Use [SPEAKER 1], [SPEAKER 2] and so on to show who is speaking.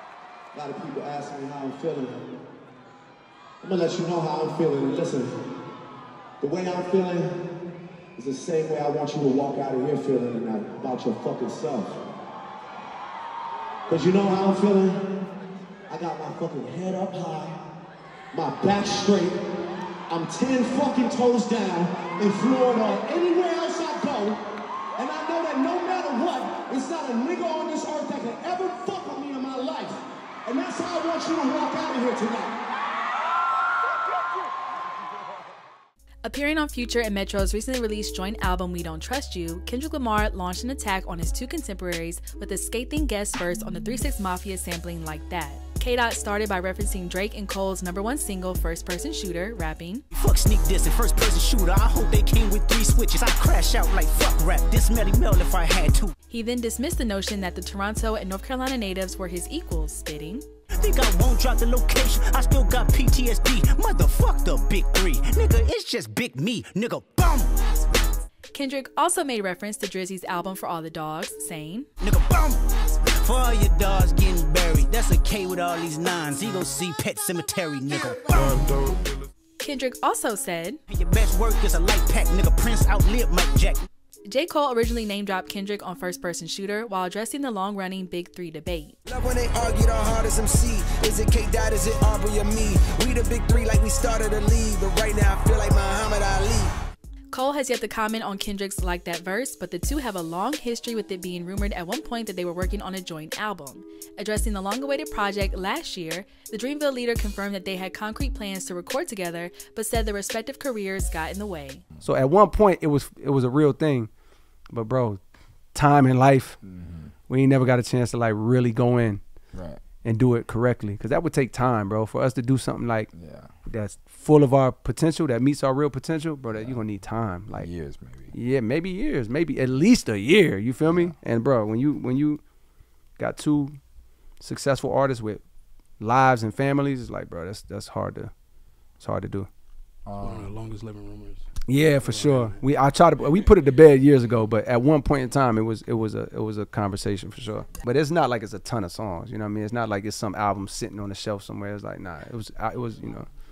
[SPEAKER 1] A lot of people ask me how I'm feeling. I'm gonna let you know how I'm feeling. Listen, the way I'm feeling is the same way I want you to walk out of here feeling tonight about your fucking self. Cause you know how I'm feeling? I got my fucking head up high, my back straight. I'm 10 fucking toes down in Florida or anywhere else I go. And I know that no matter what, it's not a nigga on this earth that can ever fuck with me in my life. And that's how I want you to walk out of here tonight.
[SPEAKER 2] Appearing on Future and Metro's recently released joint album We Don't Trust You, Kendrick Lamar launched an attack on his two contemporaries with a scathing guest verse on the 3 6 Mafia sampling Like That. K Dot started by referencing Drake and Cole's number one single, First Person Shooter, rapping.
[SPEAKER 3] Fuck sneak this and first person shooter. I hope they came with three switches. I crash out like fuck rap. This Melle Mel if I had to.
[SPEAKER 2] He then dismissed the notion that the Toronto and North Carolina natives were his equals, spitting.
[SPEAKER 3] Think I won't drop the location. I still got PTSD. Motherfuck the big three. Nigga, just big me. Nigga, bum.
[SPEAKER 2] Kendrick also made reference to Drizzy's album For All the Dogs, saying,
[SPEAKER 3] Nigga, bum. For all your dogs getting buried. That's a K with all these nines. You gon' see Pet Sematary, nigga. Bum.
[SPEAKER 2] Kendrick also said,
[SPEAKER 3] Your best work is a light pack. Nigga, Prince outlived Mike Jack.
[SPEAKER 2] J. Cole originally name dropped Kendrick on First Person Shooter while addressing the long running Big Three debate.
[SPEAKER 4] Love when they argue the hardest MC. Is it K Dot, is it Aubrey or me? We the big three like we started a league, but right now
[SPEAKER 2] Cole has yet to comment on Kendrick's Like That verse, but the two have a long history with it being rumored at one point that they were working on a joint album. Addressing the long awaited project last year, the Dreamville leader confirmed that they had concrete plans to record together, but said their respective careers got in the way.
[SPEAKER 5] So at one point it was it was a real thing. But bro, time in life, mm-hmm. we ain't never got a chance to like really go in
[SPEAKER 6] Right.
[SPEAKER 5] And do it correctly. Cause that would take time, bro. For us to do something like
[SPEAKER 6] Yeah.
[SPEAKER 5] that's full of our potential, that meets our real potential, bro, that you're gonna need time. Like
[SPEAKER 6] Years maybe.
[SPEAKER 5] yeah, maybe years, maybe at least a year. You feel me? And bro, when you when you got two successful artists with lives and families, it's like, bro, that's that's hard to it's hard to do.
[SPEAKER 7] One of the longest living rumors.
[SPEAKER 5] Yeah, for sure. We I tried to we put it to bed years ago, but at one point in time it was it was a it was a conversation for sure. But it's not like it's a ton of songs, you know what I mean? It's not like it's some album sitting on the shelf somewhere. It's like nah, it was I- it was you know.